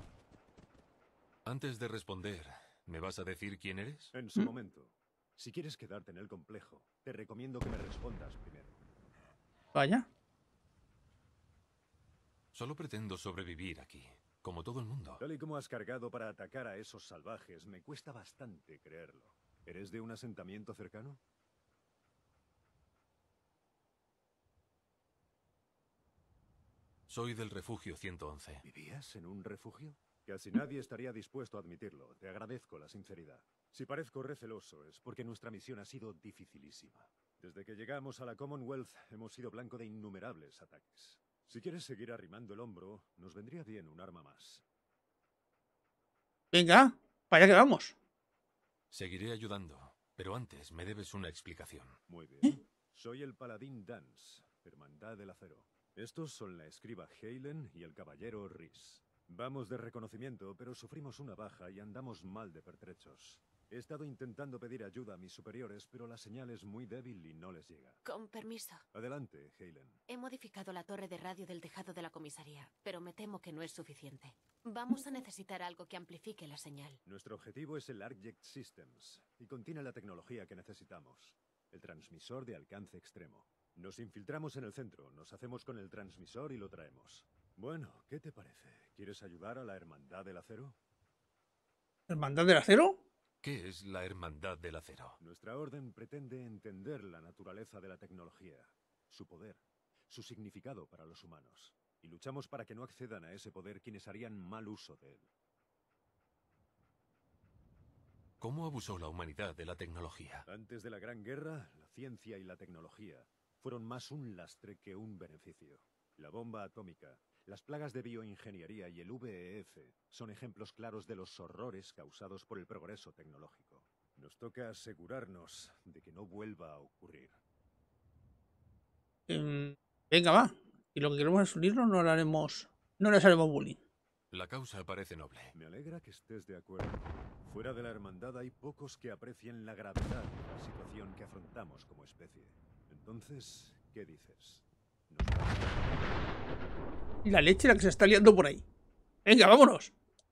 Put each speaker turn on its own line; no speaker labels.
Antes de responder, ¿me vas a decir quién eres?
En su momento. Si quieres quedarte en el complejo, te recomiendo que me respondas primero.
vaya.
Solo pretendo sobrevivir aquí, como todo el mundo.
Tal y como has cargado para atacar a esos salvajes, me cuesta bastante creerlo. ¿Eres de un asentamiento cercano?
Soy del refugio 111.
¿Vivías en un refugio? Casi nadie estaría dispuesto a admitirlo. Te agradezco la sinceridad. Si parezco receloso es porque nuestra misión ha sido dificilísima. Desde que llegamos a la Commonwealth hemos sido blanco de innumerables ataques. Si quieres seguir arrimando el hombro, nos vendría bien un arma más.
Venga, para allá que vamos.
Seguiré ayudando, pero antes me debes una explicación.
Muy bien. Soy el paladín Dance, Hermandad del Acero. Estos son la escriba Halen y el caballero Rhys. Vamos de reconocimiento, pero sufrimos una baja y andamos mal de pertrechos. He estado intentando pedir ayuda a mis superiores, pero la señal es muy débil y no les llega.
Con permiso.
Adelante, Halen.
He modificado la torre de radio del tejado de la comisaría, pero me temo que no es suficiente. Vamos a necesitar algo que amplifique la señal.
Nuestro objetivo es el Arcjet Systems y contiene la tecnología que necesitamos. El transmisor de alcance extremo. Nos infiltramos en el centro, nos hacemos con el transmisor y lo traemos. Bueno, ¿qué te parece? ¿Quieres ayudar a la Hermandad del Acero?
¿Hermandad del acero?
¿Qué es la Hermandad del Acero?
Nuestra orden pretende entender la naturaleza de la tecnología, su poder, su significado para los humanos. Y luchamos para que no accedan a ese poder quienes harían mal uso de él.
¿Cómo abusó la humanidad de la tecnología?
Antes de la Gran Guerra, la ciencia y la tecnología fueron más un lastre que un beneficio. La bomba atómica, las plagas de bioingeniería y el VEF son ejemplos claros de los horrores causados por el progreso tecnológico. Nos toca asegurarnos de que no vuelva a ocurrir.
Em, venga, va. Y lo que queremos es unirnos, no le haremos. No les haremos bullying.
La causa parece noble.
Me alegra que estés de acuerdo. Fuera de la hermandad hay pocos que aprecien la gravedad de la situación que afrontamos como especie. Entonces, ¿qué dices? ¿Nos
la leche la que se está liando por ahí. Venga, vámonos.